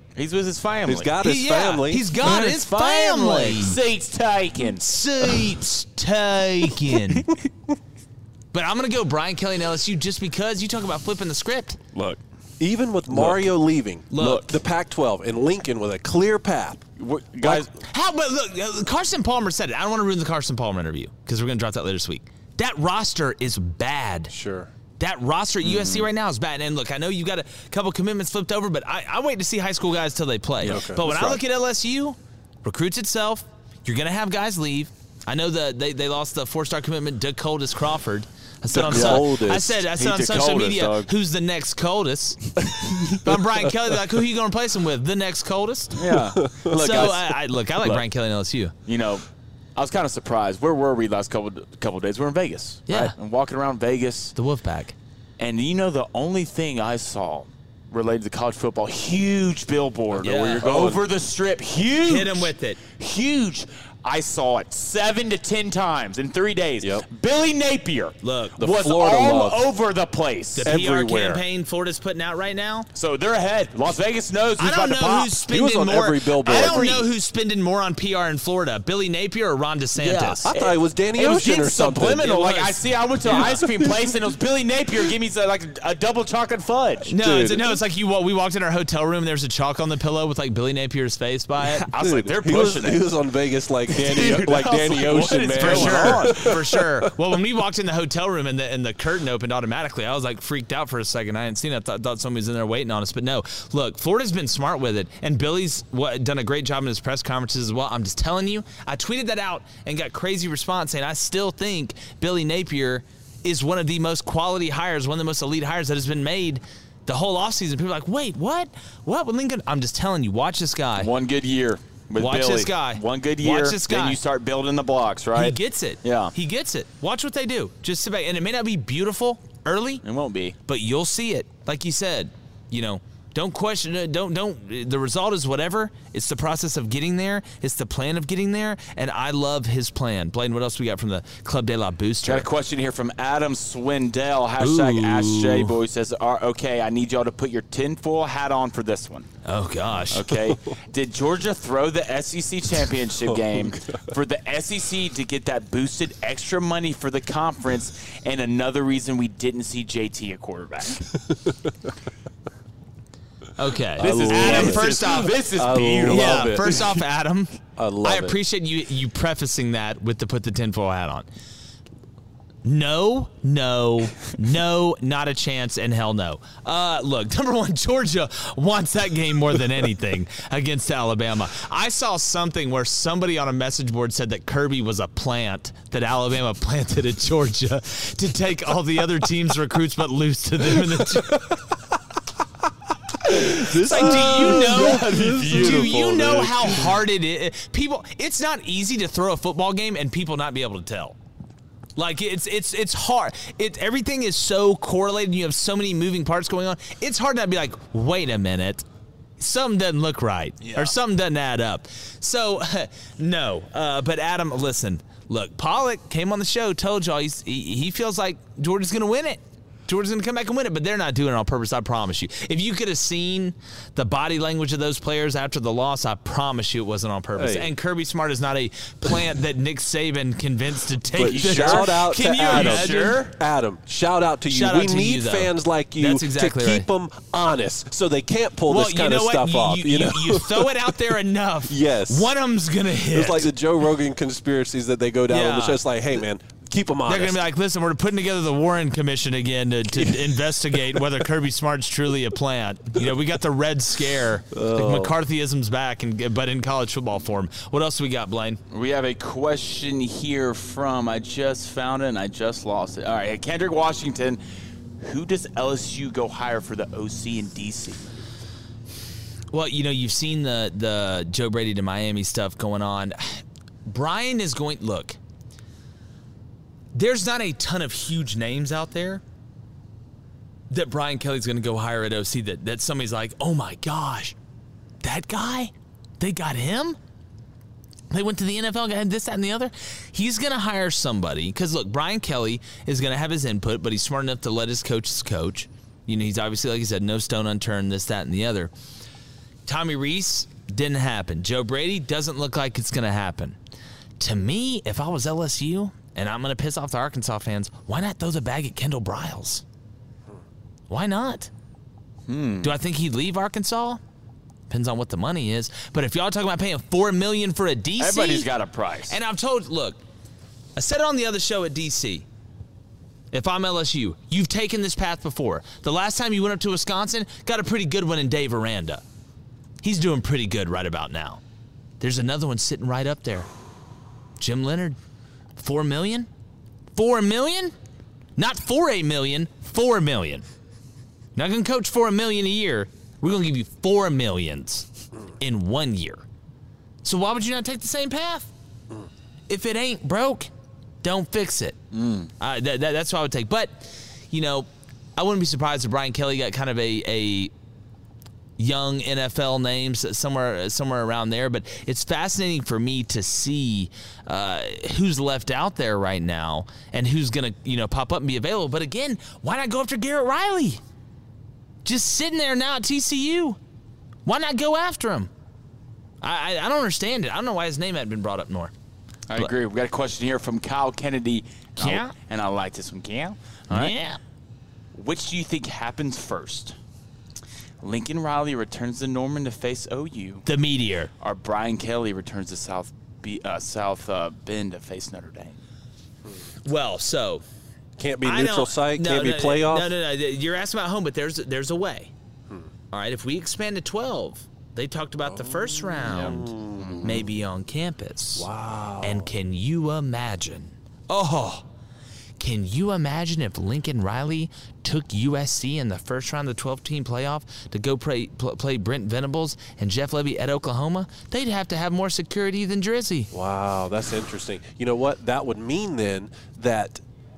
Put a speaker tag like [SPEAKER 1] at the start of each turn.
[SPEAKER 1] He's with his family.
[SPEAKER 2] He's got his
[SPEAKER 3] He- yeah,
[SPEAKER 2] family.
[SPEAKER 3] He's got his family.
[SPEAKER 1] Seats taken.
[SPEAKER 3] Seats taken. but I'm going to go Brian Kelly and LSU just because you talk about flipping the script.
[SPEAKER 1] Look,
[SPEAKER 2] Even with Mario leaving,
[SPEAKER 3] Look.
[SPEAKER 2] the Pac-12 and Lincoln with a clear path,
[SPEAKER 1] guys.
[SPEAKER 3] How? But look, uh, Carson Palmer said it. I don't want to ruin the Carson Palmer interview because we're going to drop that later this week. That roster is bad.
[SPEAKER 2] Sure.
[SPEAKER 3] That roster at mm-hmm. USC right now is bad. And look, I know you got a couple commitments flipped over, but I, I wait to see high school guys till they play.
[SPEAKER 2] Okay.
[SPEAKER 3] But when
[SPEAKER 2] That's
[SPEAKER 3] I
[SPEAKER 2] right.
[SPEAKER 3] look at LSU, recruits itself, you're going to have guys leave. I know that they, they lost the four star commitment, Decoldest Crawford. I said, on so, I said, I said on social
[SPEAKER 1] coldest,
[SPEAKER 3] media,
[SPEAKER 1] dog.
[SPEAKER 3] who's the next coldest? but I'm Brian Kelly. Like, who are you going to replace him with? The next coldest?
[SPEAKER 1] Yeah. look,
[SPEAKER 3] so I, I, look, I like
[SPEAKER 1] Look.
[SPEAKER 3] Brian Kelly and LSU.
[SPEAKER 1] you know, I was kind of surprised. Where were we last couple couple days? We're in Vegas.
[SPEAKER 3] Yeah.
[SPEAKER 1] right? I'm walking around Vegas,
[SPEAKER 3] The Wolfpack.
[SPEAKER 1] and you know the only thing I saw related to college football, huge billboard
[SPEAKER 3] Yeah.
[SPEAKER 1] where you're going over the strip, huge.
[SPEAKER 3] Hit him with it.
[SPEAKER 1] Huge. I saw it seven to ten times in three days.
[SPEAKER 2] Yep.
[SPEAKER 1] Billy Napier
[SPEAKER 3] Look,
[SPEAKER 2] The
[SPEAKER 1] was
[SPEAKER 2] Florida
[SPEAKER 1] all
[SPEAKER 2] love.
[SPEAKER 1] over the place.
[SPEAKER 3] the PR
[SPEAKER 2] everywhere.
[SPEAKER 3] campaign Florida's putting out right now.
[SPEAKER 1] So they're ahead. Las Vegas knows who's
[SPEAKER 3] I don't
[SPEAKER 1] about to
[SPEAKER 3] know
[SPEAKER 1] pop.
[SPEAKER 3] who's
[SPEAKER 2] He was
[SPEAKER 3] spending
[SPEAKER 2] on
[SPEAKER 3] more.
[SPEAKER 2] every billboard.
[SPEAKER 3] I don't
[SPEAKER 1] Every-
[SPEAKER 3] know who's spending more on PR in Florida, Billy Napier or Ron DeSantis.
[SPEAKER 2] I thought it was Danny
[SPEAKER 1] It
[SPEAKER 2] Ocean
[SPEAKER 1] getting
[SPEAKER 2] or something.
[SPEAKER 1] subliminal.
[SPEAKER 3] It
[SPEAKER 1] Like
[SPEAKER 3] was.
[SPEAKER 1] I see, I went to an ice cream place and it was Billy Napier. Give me like a, a double chocolate fudge.
[SPEAKER 3] No, it's, no, it's like you. We walked in our hotel room. and There's a chalk on the pillow with like Billy Napier's face by it.
[SPEAKER 1] I was like, they're
[SPEAKER 2] he was,
[SPEAKER 1] pushing
[SPEAKER 2] he was on Vegas like Danny,
[SPEAKER 1] Dude,
[SPEAKER 2] like
[SPEAKER 1] I was
[SPEAKER 2] Danny
[SPEAKER 1] like,
[SPEAKER 2] Ocean, man.
[SPEAKER 3] For sure, for sure. Well, when we walked in the hotel room and the and the curtain opened automatically, I was like freaked out for a second. I hadn't seen it. I thought, thought somebody was in there waiting on us, but no. Look, Florida's been smart with it, and Billy's what, done a great job in his press conferences as well. I'm just telling you. I tweeted that out and got crazy response saying I still think Billy Napier is one of the most quality hires, one of the most elite hires that has been made. The whole offseason, people are like, wait, what? What with Lincoln? I'm just telling you, watch this guy.
[SPEAKER 1] One good year with
[SPEAKER 3] Watch
[SPEAKER 1] Billy.
[SPEAKER 3] this guy.
[SPEAKER 1] One good year.
[SPEAKER 3] Watch this
[SPEAKER 1] Then
[SPEAKER 3] guy.
[SPEAKER 1] you start building the blocks, right?
[SPEAKER 3] He gets it.
[SPEAKER 1] Yeah.
[SPEAKER 3] He gets it. Watch what they do. Just sit back. And it may not be beautiful early,
[SPEAKER 1] It won't be.
[SPEAKER 3] but you'll see it. Like you said, you know, Don't question it. Don't don't. The result is whatever. It's the process of getting there. It's the plan of getting there. And I love his plan. Blaine, what else we got from the Club de la Booster?
[SPEAKER 1] Got a question here from Adam Swindell. Hashtag
[SPEAKER 3] Ooh.
[SPEAKER 1] Ask J Boy says, "Are- "Okay, I need y'all to put your tinfoil hat on for this one."
[SPEAKER 3] Oh gosh.
[SPEAKER 1] Okay. Did Georgia throw the SEC championship
[SPEAKER 3] Oh,
[SPEAKER 1] game for the SEC to get that boosted extra money for the conference? And another reason we didn't see JT a quarterback.
[SPEAKER 3] Okay.
[SPEAKER 1] This is Adam. First off, this is beautiful.
[SPEAKER 3] Yeah. First off, Adam,
[SPEAKER 2] I love it.
[SPEAKER 3] appreciate you you prefacing that with the put the tinfoil hat on. No, no, no, not a chance, and hell no. Uh, look, number one, Georgia wants that game more than anything against Alabama. I saw something where somebody on a message board said that Kirby was a plant that Alabama planted at Georgia to take all the other teams' recruits but lose to them in the. It's like, do you know? do you know how hard it is? People, it's not easy to throw a football game and people not be able to tell. Like it's it's it's hard. It everything is so correlated. You have so many moving parts going on. It's hard to be like, wait a minute, something doesn't look right, or something doesn't add up. So, no. Uh, but Adam, listen, look, Pollack came on the show, told y'all he's, he he feels like Georgia's going to win it. Georgia's going to come back and win it, but they're not doing it on purpose. I promise you. If you could have seen the body language of those players after the loss, I promise you it wasn't on purpose.
[SPEAKER 2] Hey.
[SPEAKER 3] And Kirby Smart is not a plant that Nick Saban convinced to take
[SPEAKER 2] But shout out
[SPEAKER 3] Can
[SPEAKER 2] to
[SPEAKER 3] you
[SPEAKER 2] Adam.
[SPEAKER 3] imagine?
[SPEAKER 2] Adam, shout out to you.
[SPEAKER 3] Shout
[SPEAKER 2] we
[SPEAKER 3] to
[SPEAKER 2] need
[SPEAKER 3] you,
[SPEAKER 2] fans like you
[SPEAKER 3] exactly
[SPEAKER 2] to
[SPEAKER 3] right.
[SPEAKER 2] keep them honest, so they can't pull
[SPEAKER 3] well,
[SPEAKER 2] this
[SPEAKER 3] you
[SPEAKER 2] kind
[SPEAKER 3] know
[SPEAKER 2] of
[SPEAKER 3] what?
[SPEAKER 2] stuff
[SPEAKER 3] you,
[SPEAKER 2] off.
[SPEAKER 3] You,
[SPEAKER 2] You, know,
[SPEAKER 3] you throw it out there enough.
[SPEAKER 2] yes,
[SPEAKER 3] One of them's gonna hit.
[SPEAKER 2] It's like the Joe Rogan conspiracies that they go down on the
[SPEAKER 3] Yeah.
[SPEAKER 2] show. It's like, hey man, keep them
[SPEAKER 3] They're gonna be like, listen, we're putting together the Warren Commission again to, to investigate whether Kirby Smart's truly a plant. You know, we got the Red Scare,
[SPEAKER 2] Oh.
[SPEAKER 3] like McCarthyism's back, and but in college football form. What else do we got, Blaine?
[SPEAKER 1] We have a question here from I just found it and I just lost it. All right, Kendrick Washington. Who does LSU go hire for the OC in DC?
[SPEAKER 3] Well, you know, you've seen the the Joe Brady to Miami stuff going on. Brian is going look. There's not a ton of huge names out there that Brian Kelly's going to go hire at OC that that somebody's like, "Oh my gosh. That guy? They got him?" They went to the NFL, got this, that, and the other. He's going to hire somebody because look, Brian Kelly is going to have his input, but he's smart enough to let his coaches coach. You know, he's obviously, like you said, no stone unturned, this, that, and the other. Tommy Rees didn't happen. Joe Brady doesn't look like it's going to happen. To me, if I was LSU and I'm going to piss off the Arkansas fans, why not throw the bag at Kendall Briles? Why not? Hmm. Do I think he'd leave Arkansas? Depends on what the money is. But if y'all talking about paying four million for a DC,
[SPEAKER 1] Everybody's got a price.
[SPEAKER 3] and I've told, look, I said it on the other show at DC. If I'm LSU, you've taken this path before. The last time you went up to Wisconsin, got a pretty good one in Dave Aranda. He's doing pretty good right about now. There's another one sitting right up there. Jim Leonhard, four million? Four million? Not for a million, four million. Not gonna coach for a million a year. We're gonna give you four millions in one year. So why would you not take the same path? If it ain't broke, don't fix it. Uh, that, that- that's what I would take. But, you know, I wouldn't be surprised if Brian Kelly got kind of a, a young NFL names somewhere somewhere around there. But it's fascinating for me to see uh, who's left out there right now and who's going to you know pop up and be available. But again, why not go after Garrett Riley? Just sitting there now at TCU. Why not go after him? I, I, I don't understand it. I don't know why his name hadn't been brought up more.
[SPEAKER 1] I agree. We've got a question here from Kyle Kennedy.
[SPEAKER 3] Yeah?
[SPEAKER 1] And I like this one, Cal. All right.
[SPEAKER 3] Yeah.
[SPEAKER 1] Which do you think happens first? Lincoln Riley returns to Norman to face OU.
[SPEAKER 3] The Meteor.
[SPEAKER 1] Our Brian Kelly returns to South B, uh, South uh, Bend to face Notre Dame.
[SPEAKER 3] Well, so
[SPEAKER 2] Can't be
[SPEAKER 3] I
[SPEAKER 2] neutral site.
[SPEAKER 3] no,
[SPEAKER 2] can't be
[SPEAKER 3] no,
[SPEAKER 2] playoff.
[SPEAKER 3] No, no, no. You're asking about home, but there's there's a way. All right, if we expand to 12, they talked about the first round maybe on campus. Wow. And can you imagine? Oh, can you imagine if Lincoln Riley took USC in the first round of the 12 team playoff to go play, pl- play Brent Venables and Jeff Lebby at Oklahoma? They'd have to have more security than Drizzy.
[SPEAKER 2] Wow, that's interesting. You know what? That would mean then that